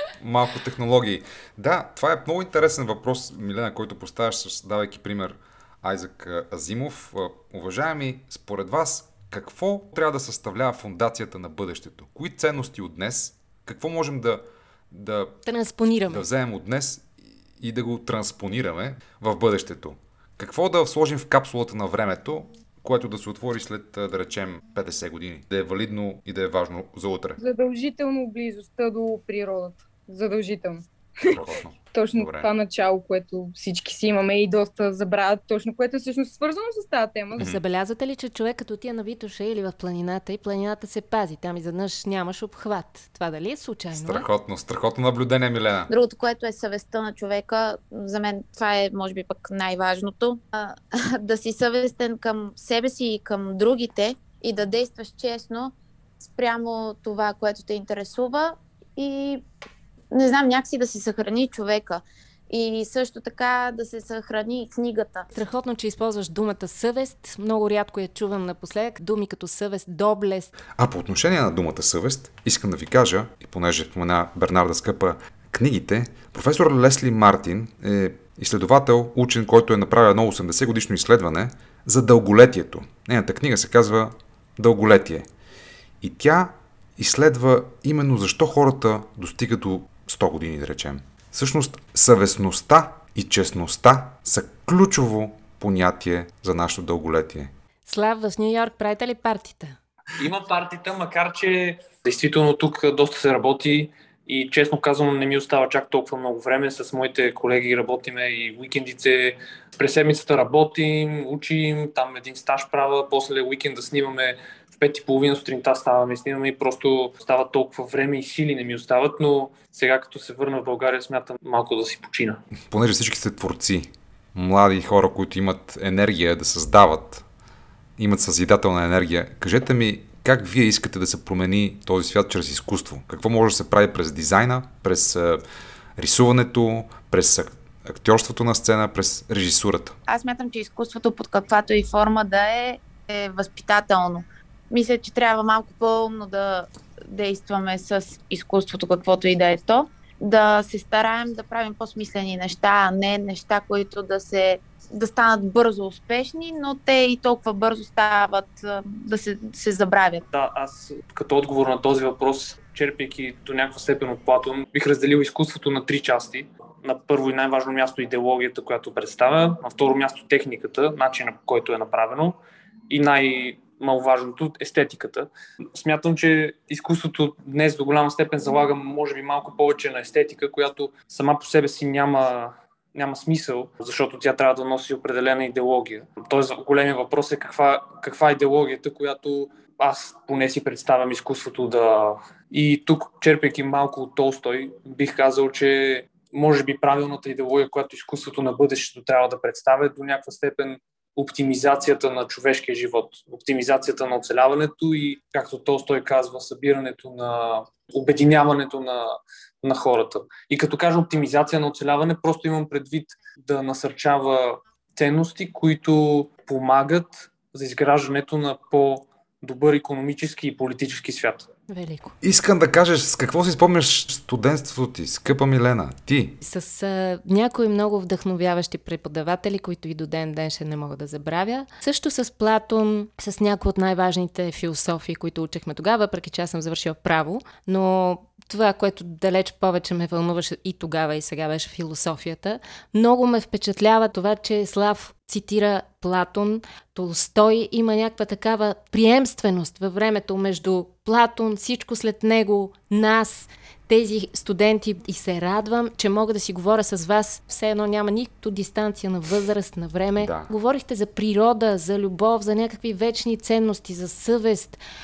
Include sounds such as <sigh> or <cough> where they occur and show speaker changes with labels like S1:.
S1: Малко технологии. Да, това е много интересен въпрос, Милена, който поставяш, давайки пример Айзак Азимов. Уважаеми, според вас, какво трябва да съставлява фундацията на бъдещето? Кои ценности от днес? Какво можем да, да,
S2: Транспонираме.
S1: да вземем от днес и да го транспонираме в бъдещето? Какво да сложим в капсулата на времето, което да се отвори след, да речем, 50 години? Да е валидно и да е важно за утре.
S3: Задължително близостта до природата. Задължително.
S1: Страхотно.
S3: Точно
S1: Добре.
S3: това начало, което всички си имаме и доста забравят, точно което е всъщност свързано с тази тема.
S2: Забелязвате ли, че човек като отиде на Витоша или в планината и планината се пази, там изведнъж нямаш обхват. Това дали е случайно?
S1: Страхотно, страхотно наблюдение, Милена.
S4: Другото, което е съвестта на човека, за мен това е, може би, пък най-важното. А, <laughs> да си съвестен към себе си и към другите и да действаш честно спрямо това, което те интересува и не знам, някакси да си съхрани човека. И също така да се съхрани и книгата.
S2: Страхотно, че използваш думата съвест. Много рядко я чувам напоследък. Думи като съвест, доблест.
S1: А по отношение на думата съвест, искам да ви кажа, и понеже спомена Бернарда Скъпа книгите, професор Лесли Мартин е изследовател, учен, който е направил едно 80 годишно изследване за дълголетието. Нейната книга се казва Дълголетие. И тя изследва именно защо хората достигат до 100 години, да речем. Всъщност, съвестността и честността са ключово понятие за нашето дълголетие.
S2: Слав, в Нью Йорк правите ли партита?
S5: Има партита, макар че действително тук доста се работи и честно казвам не ми остава чак толкова много време. С моите колеги работиме и уикендите. През седмицата работим, учим, там един стаж правя, после уикенда снимаме в пет и половина сутринта ставаме и снимаме и просто става толкова време и сили не ми остават, но сега като се върна в България смятам малко да си почина.
S1: понеже всички сте творци, млади хора, които имат енергия да създават, имат съзидателна енергия, кажете ми как вие искате да се промени този свят чрез изкуство? Какво може да се прави през дизайна, през рисуването, през актьорството на сцена, през режисурата?
S4: Аз мятам, че изкуството под каквато и форма да е, е възпитателно. Мисля, че трябва малко по-умно да действаме с изкуството, каквото и да е то. Да се стараем да правим по-смислени неща, а не неща, които да се да станат бързо успешни, но те и толкова бързо стават да се, се забравят.
S5: Да, аз като отговор на този въпрос, черпейки до някаква степен от Платон, бих разделил изкуството на три части. На първо и най-важно място идеологията, която представя, на второ място техниката, начина по който е направено и най- маловажното естетиката. Смятам, че изкуството днес до голяма степен залага, може би, малко повече на естетика, която сама по себе си няма няма смисъл, защото тя трябва да носи определена идеология. Тоест, големия въпрос е каква, каква е идеологията, която аз поне си представям изкуството да... И тук, черпейки малко от Толстой, бих казал, че може би правилната идеология, която изкуството на бъдещето трябва да представя, до някаква степен оптимизацията на човешкия живот, оптимизацията на оцеляването и, както Толстой казва, събирането на обединяването на, на хората. И като кажа оптимизация на оцеляване, просто имам предвид да насърчава ценности, които помагат за изграждането на по-добър економически и политически свят.
S2: Велико.
S1: Искам да кажеш с какво си спомняш студентството ти, скъпа Милена, ти?
S2: С а, някои много вдъхновяващи преподаватели, които и до ден ден ще не мога да забравя. Също с Платон, с някои от най-важните философии, които учехме тогава, въпреки че аз съм завършила право, но това, което далеч повече ме вълнуваше и тогава и сега беше философията. Много ме впечатлява това, че Слав цитира Платон, Толстой има някаква такава приемственост във времето между Платон, всичко след него, нас, тези студенти и се радвам, че мога да си говоря с вас. Все едно няма никакво дистанция на възраст, на време.
S1: Да.
S2: Говорихте за природа, за любов, за някакви вечни ценности, за съвест